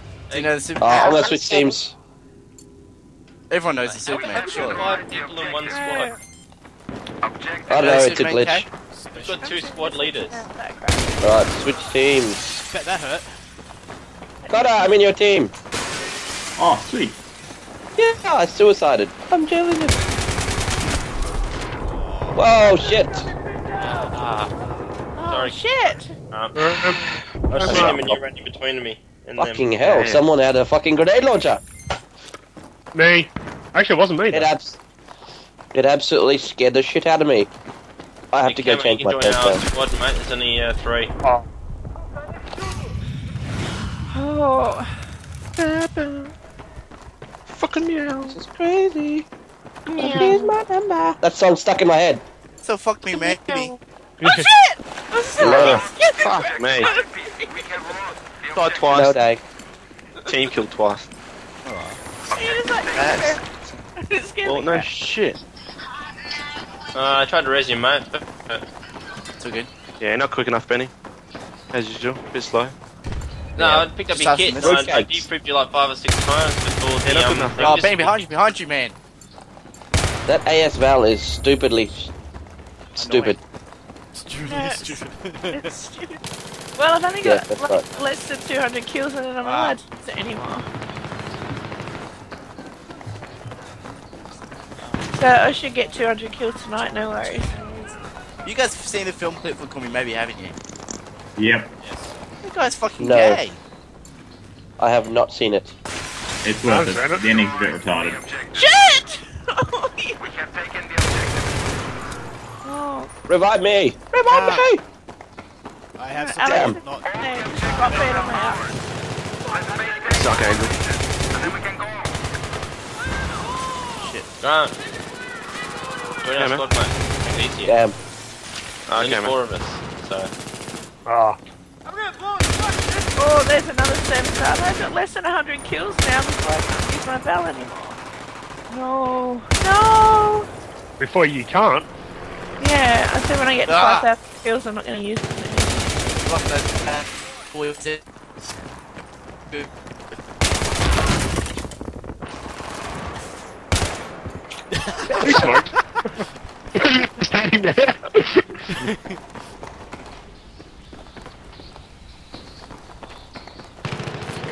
Do you know the Oh, Superman? I'm gonna switch teams. Everyone knows the Superman, you have surely. five people in one squad? I don't know, Uh, it's a glitch. We've got two squad leaders. That crap. Alright, switch teams. Bet that hurt. Connor, I'm in your team. Oh, sweet. Yeah, I suicided. I'm jailing you. Whoa, shit. Ah, Oh, Sorry. shit! um, I was him and you ran in between me and Fucking them. hell, someone had a fucking grenade launcher. Me. Actually, it wasn't me. It, abs- it absolutely scared the shit out of me. I have to go change my can join pants. squad, mate. There's only uh, three. Oh. Fucking meow. This is crazy. Here's my number. That song's stuck in my head. So fuck me, maybe. Oh shit! I'm sorry. No. Fuck me. Died No twice. day. Team killed twice. It is like It Well, no crap. shit. Uh, I tried to res you, mate, but uh, So good. Yeah, not quick enough, Benny. As usual, bit slow. no, Yeah. I picked up Just your have kit to and I, miss- I debriefed you like five or six times before Yeah, the not um. good enough. Oh, this- Ben, behind you, behind you, man. That AS Val is stupidly s- stupid. Yeah. Stupid. It's stupid. Well, I've only got that's like, right. less than 200 kills and I'm Wow. allowed to anymore. So I should get 200 kills tonight, no worries. You guys have seen the film clip for Call Me Maybe, haven't you? Yep, You guys fucking No. gay. I have not seen it. it's worth Sounds it. The ending's a bit retarded. Shit! oh, Revive me! Revive Ah. me! I have some Damn. not. no, got fed on my ass. Suck, Angel. Grant. Join Yeah, our man. squad, mate. It's easier. Damn. Only Okay, man. four of us, so. Ah. Oh, there's another seven card. I've got less than 100 kills now before I can't use my bell anymore. No. No! Before you can't. Yeah, I said when I get to Ah. 5,000 kills, I'm not going to use them anymore. Fuck that. boy, it? Good. He smoked. Standing there.